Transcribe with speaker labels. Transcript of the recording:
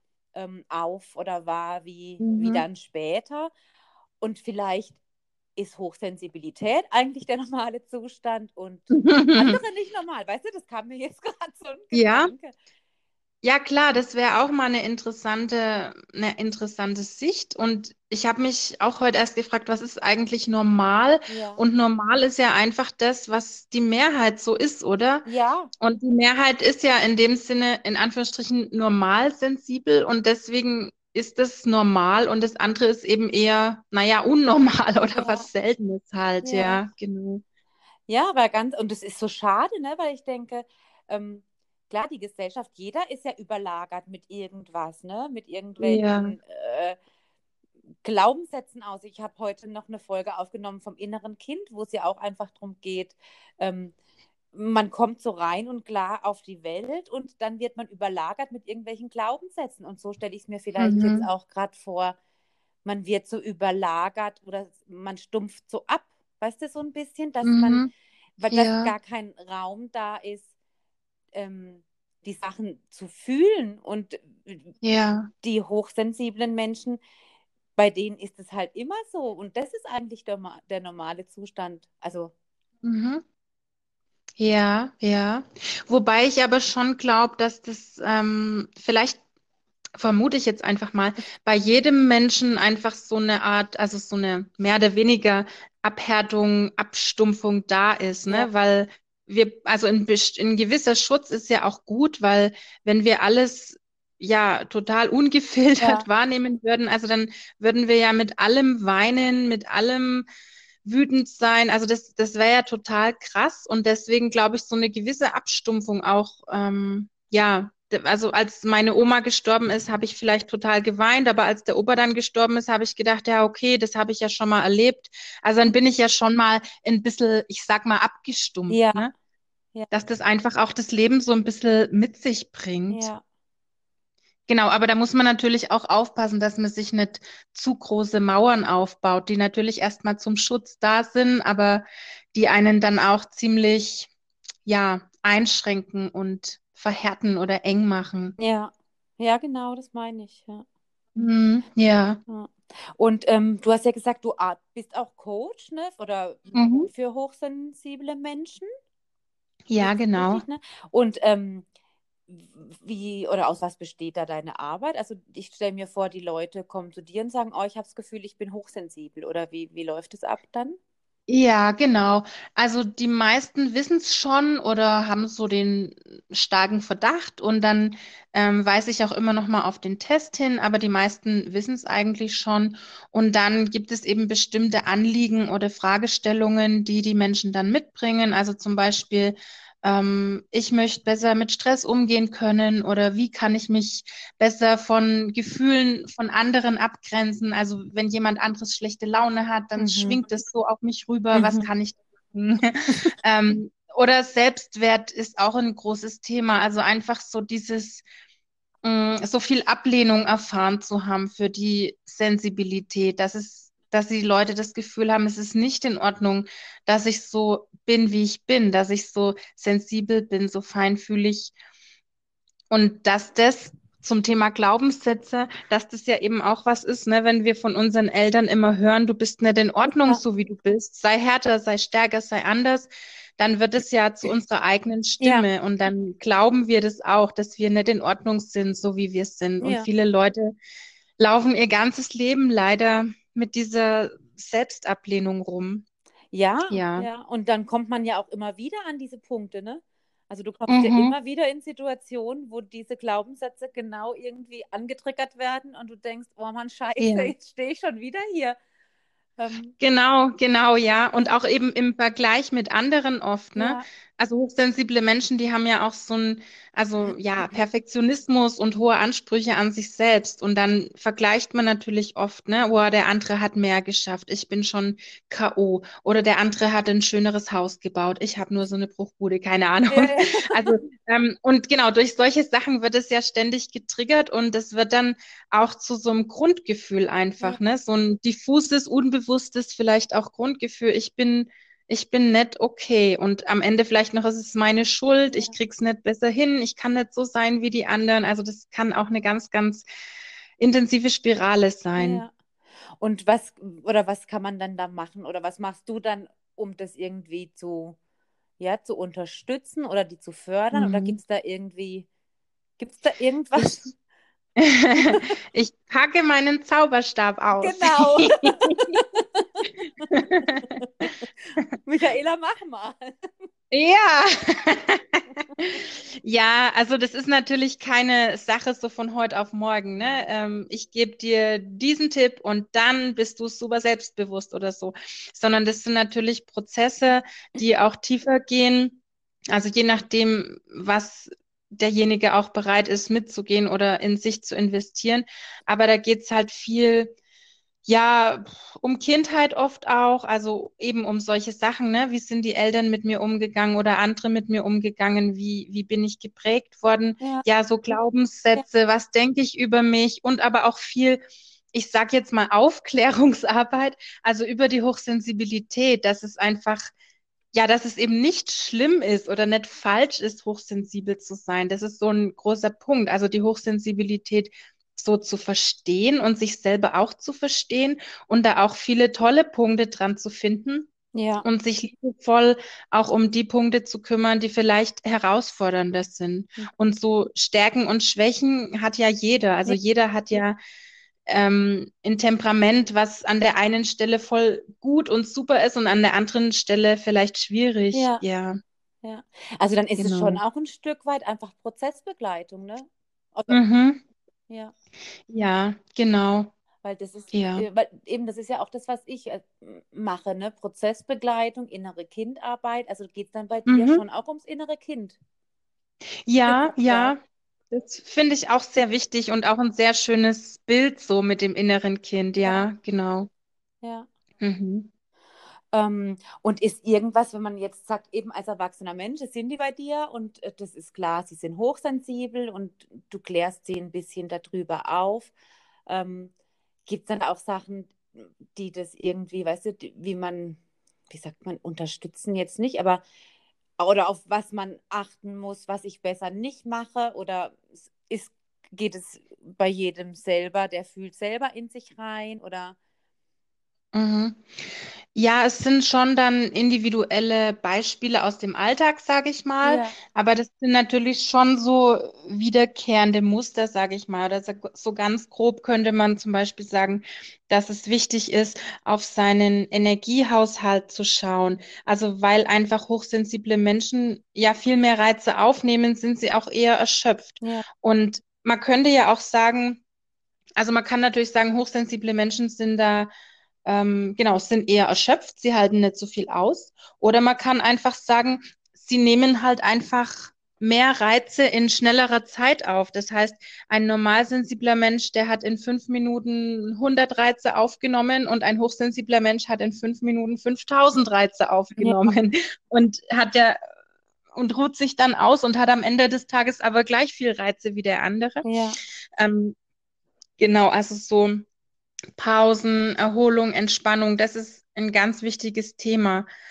Speaker 1: ähm, auf oder wahr wie, mhm. wie dann später. Und vielleicht ist Hochsensibilität eigentlich der normale Zustand und andere nicht normal. Weißt du, das kam mir jetzt gerade so ein
Speaker 2: Gedanke. Ja. Ja, klar, das wäre auch mal eine interessante, eine interessante Sicht. Und ich habe mich auch heute erst gefragt, was ist eigentlich normal?
Speaker 1: Ja.
Speaker 2: Und normal ist ja einfach das, was die Mehrheit so ist, oder?
Speaker 1: Ja,
Speaker 2: Und die Mehrheit ist ja in dem Sinne, in Anführungsstrichen, normal sensibel und deswegen ist das normal und das andere ist eben eher, naja, unnormal oder
Speaker 1: ja,
Speaker 2: was Seltenes halt,
Speaker 1: ja.
Speaker 2: ja, genau.
Speaker 1: Ja, aber ganz, und es ist so schade, ne, weil ich denke, ähm, klar, die Gesellschaft, jeder ist ja überlagert mit irgendwas, ne, mit
Speaker 2: Ja.
Speaker 1: irgendwelchen äh, Glaubenssätzen aus. Ich habe heute noch eine Folge aufgenommen vom inneren Kind, wo es ja auch einfach darum geht, ähm, man kommt so rein und klar auf die Welt und dann wird man überlagert mit irgendwelchen Glaubenssätzen. Und so stelle ich es mir vielleicht jetzt
Speaker 2: Mhm.
Speaker 1: auch gerade vor, man wird so überlagert oder man stumpft so ab, weißt du, so ein bisschen, dass man,
Speaker 2: Mhm.
Speaker 1: weil dass
Speaker 2: Ja.
Speaker 1: gar kein Raum da ist, ähm, die Sachen zu fühlen. Und
Speaker 2: Ja.
Speaker 1: die hochsensiblen Menschen, bei denen ist es halt immer so. Und das ist eigentlich der, der normale Zustand. Also,
Speaker 2: Mhm. Ja, ja. Wobei ich aber schon glaube, dass das ähm, vielleicht vermute ich jetzt einfach mal, bei jedem Menschen einfach so eine Art, also so eine mehr oder weniger Abhärtung, Abstumpfung da ist,
Speaker 1: ja,
Speaker 2: ne? Weil wir, also ein, ein gewisser Schutz ist ja auch gut, weil wenn wir alles ja total ungefiltert
Speaker 1: ja,
Speaker 2: wahrnehmen würden, also dann würden wir ja mit allem weinen, mit allem wütend sein. Also das, das wäre ja total krass und deswegen glaube ich, so eine gewisse Abstumpfung auch, ähm, ja also als meine Oma gestorben ist, habe ich vielleicht total geweint, aber als der Opa dann gestorben ist, habe ich gedacht, ja, okay, das habe ich ja schon mal erlebt. Also dann bin ich ja schon mal ein bisschen, ich sag mal, abgestumpft,
Speaker 1: ja,
Speaker 2: ne?
Speaker 1: Ja,
Speaker 2: Dass das einfach auch das Leben so ein bisschen mit sich bringt.
Speaker 1: ja,
Speaker 2: Genau, aber da muss man natürlich auch aufpassen, dass man sich nicht zu große Mauern aufbaut, die natürlich erstmal zum Schutz da sind, aber die einen dann auch ziemlich, ja, einschränken und verhärten oder eng machen.
Speaker 1: ja, ja, genau, das meine ich. Ja.
Speaker 2: Mhm, ja.
Speaker 1: Ja. Und ähm, du hast ja gesagt, du bist auch Coach, ne? Oder
Speaker 2: Mhm.
Speaker 1: für hochsensible Menschen.
Speaker 2: Ja, genau.
Speaker 1: richtig, ne? Und ähm, wie oder aus was besteht da deine Arbeit? Also ich stelle mir vor, die Leute kommen zu dir und sagen, oh, ich habe das Gefühl, ich bin hochsensibel. Oder wie, wie läuft es ab dann?
Speaker 2: Ja, genau. Also die meisten wissen es schon oder haben so den starken Verdacht und dann ähm, weise ich auch immer noch mal auf den Test hin, aber die meisten wissen es eigentlich schon und dann gibt es eben bestimmte Anliegen oder Fragestellungen, die die Menschen dann mitbringen. Also zum Beispiel, ähm, ich möchte besser mit Stress umgehen können oder wie kann ich mich besser von Gefühlen von anderen abgrenzen. Also wenn jemand anderes schlechte Laune hat, dann
Speaker 1: Mhm.
Speaker 2: schwingt es so auf mich rüber. Was
Speaker 1: Mhm.
Speaker 2: kann ich machen? Ähm, oder Selbstwert ist auch ein großes Thema. Also einfach so dieses, mh, so viel Ablehnung erfahren zu haben für die Sensibilität, dass es, dass die Leute das Gefühl haben, es ist nicht in Ordnung, dass ich so bin, wie ich bin, dass ich so sensibel bin, so feinfühlig. Und dass das zum Thema Glaubenssätze, dass das ja eben auch was ist, ne, wenn wir von unseren Eltern immer hören, du bist nicht in Ordnung,
Speaker 1: Ja,
Speaker 2: so wie du bist, sei härter, sei stärker, sei anders, dann wird es ja zu unserer eigenen
Speaker 1: ja,
Speaker 2: Stimme und dann glauben wir das auch, dass wir nicht in Ordnung sind, so wie wir sind. Und
Speaker 1: ja.
Speaker 2: viele Leute laufen ihr ganzes Leben leider mit dieser Selbstablehnung rum.
Speaker 1: Ja,
Speaker 2: Ja.
Speaker 1: ja. Und dann kommt man ja auch immer wieder an diese Punkte, ne? Also du kommst ja
Speaker 2: Mhm.
Speaker 1: immer wieder in Situationen, wo diese Glaubenssätze genau irgendwie angetriggert werden und du denkst, oh Mann, Scheiße,
Speaker 2: Ja.
Speaker 1: jetzt stehe ich schon wieder hier. Ähm,
Speaker 2: Genau, genau, ja. Und
Speaker 1: ja,
Speaker 2: auch eben im Vergleich mit anderen oft, ne?
Speaker 1: ja,
Speaker 2: Also hochsensible Menschen, die haben ja auch so ein, also ja, Perfektionismus und hohe Ansprüche an sich selbst. Und dann vergleicht man natürlich oft, ne? Oh, der andere hat mehr geschafft, ich bin schon K.O. Oder der andere hat ein schöneres Haus gebaut, ich habe nur so eine Bruchbude, keine Ahnung.
Speaker 1: ja, ja,
Speaker 2: Also, ähm, und genau, durch solche Sachen wird es ja ständig getriggert und es wird dann auch zu so einem Grundgefühl
Speaker 1: ja,
Speaker 2: einfach, ne? So ein diffuses, unbewusstes, vielleicht auch Grundgefühl. Ich bin, ich bin nicht okay. Und am Ende vielleicht noch, es ist meine Schuld, ich krieg's nicht besser hin, ich kann nicht so sein wie die anderen. Also das kann auch eine ganz, ganz intensive Spirale sein.
Speaker 1: ja. Und was oder was kann man dann da machen oder was machst du dann, um das irgendwie zu, ja, zu unterstützen oder die zu fördern? Oder
Speaker 2: Mhm.
Speaker 1: gibt es da irgendwie Gibt es da irgendwas?
Speaker 2: ich packe meinen Zauberstab aus.
Speaker 1: Genau. Michaela, mach mal.
Speaker 2: Ja. ja, also das ist natürlich keine Sache so von heute auf morgen. Ne? Ähm, ich gebe dir diesen Tipp und dann bist du super selbstbewusst oder so. Sondern das sind natürlich Prozesse, die auch tiefer gehen. Also je nachdem, was derjenige auch bereit ist, mitzugehen oder in sich zu investieren. Aber da geht es halt viel ja, um Kindheit oft auch, also eben um solche Sachen, ne? Wie sind die Eltern mit mir umgegangen oder andere mit mir umgegangen? Wie, wie bin ich geprägt worden? Ja, ja so Glaubenssätze, ja. was denke ich über mich und aber auch viel, ich sag jetzt mal Aufklärungsarbeit, also über die Hochsensibilität, dass es einfach, ja, dass es eben nicht schlimm ist oder nicht falsch ist, hochsensibel zu sein. Das ist so ein großer Punkt. Also die Hochsensibilität so zu verstehen und sich selber auch zu verstehen und da auch viele tolle Punkte dran zu finden. Ja. Und sich liebevoll auch um die Punkte zu kümmern, die vielleicht herausfordernder sind. Mhm. Und so Stärken und Schwächen hat ja jeder. Also ja. jeder hat ja ähm, ein Temperament, was an der einen Stelle voll gut und super ist und an der anderen Stelle vielleicht schwierig.
Speaker 1: Ja. ja. ja. Also dann ist genau. es schon auch ein Stück weit einfach Prozessbegleitung, ne?
Speaker 2: Mhm. Ja. Ja, genau.
Speaker 1: Weil das ist, ja. Äh, weil eben das ist ja auch das, was ich äh, mache, ne? Prozessbegleitung, innere Kindarbeit. Also geht es dann bei mhm. dir schon auch ums innere Kind.
Speaker 2: Ja, ja. Das finde ich auch sehr wichtig und auch ein sehr schönes Bild so mit dem inneren Kind, ja, ja. genau.
Speaker 1: Ja. Mhm. Ähm, und ist irgendwas, wenn man jetzt sagt, eben als erwachsener Mensch, sind die bei dir und äh, das ist klar, sie sind hochsensibel und du klärst sie ein bisschen darüber auf. Ähm, Gibt es dann auch Sachen, die das irgendwie, weißt du, wie man, wie sagt man, unterstützen jetzt nicht, aber oder auf was man achten muss, was ich besser nicht mache oder ist, geht es bei jedem selber, der fühlt selber in sich rein oder
Speaker 2: Mhm. Ja, es sind schon dann individuelle Beispiele aus dem Alltag, sage ich mal. Ja. Aber das sind natürlich schon so wiederkehrende Muster, sage ich mal. Oder so ganz grob könnte man zum Beispiel sagen, dass es wichtig ist, auf seinen Energiehaushalt zu schauen. Also weil einfach hochsensible Menschen ja viel mehr Reize aufnehmen, sind sie auch eher erschöpft. Ja. Und man könnte ja auch sagen, also man kann natürlich sagen, hochsensible Menschen sind da ähm, genau, sind eher erschöpft, sie halten nicht so viel aus. Oder man kann einfach sagen, sie nehmen halt einfach mehr Reize in schnellerer Zeit auf. Das heißt, ein normalsensibler Mensch, der hat in fünf Minuten 100 Reize aufgenommen und ein hochsensibler Mensch hat in fünf Minuten 5000 Reize aufgenommen ja. und hat ja und ruht sich dann aus und hat am Ende des Tages aber gleich viel Reize wie der andere. Ja. Ähm, genau, also so Pausen, Erholung, Entspannung, das ist ein ganz wichtiges Thema.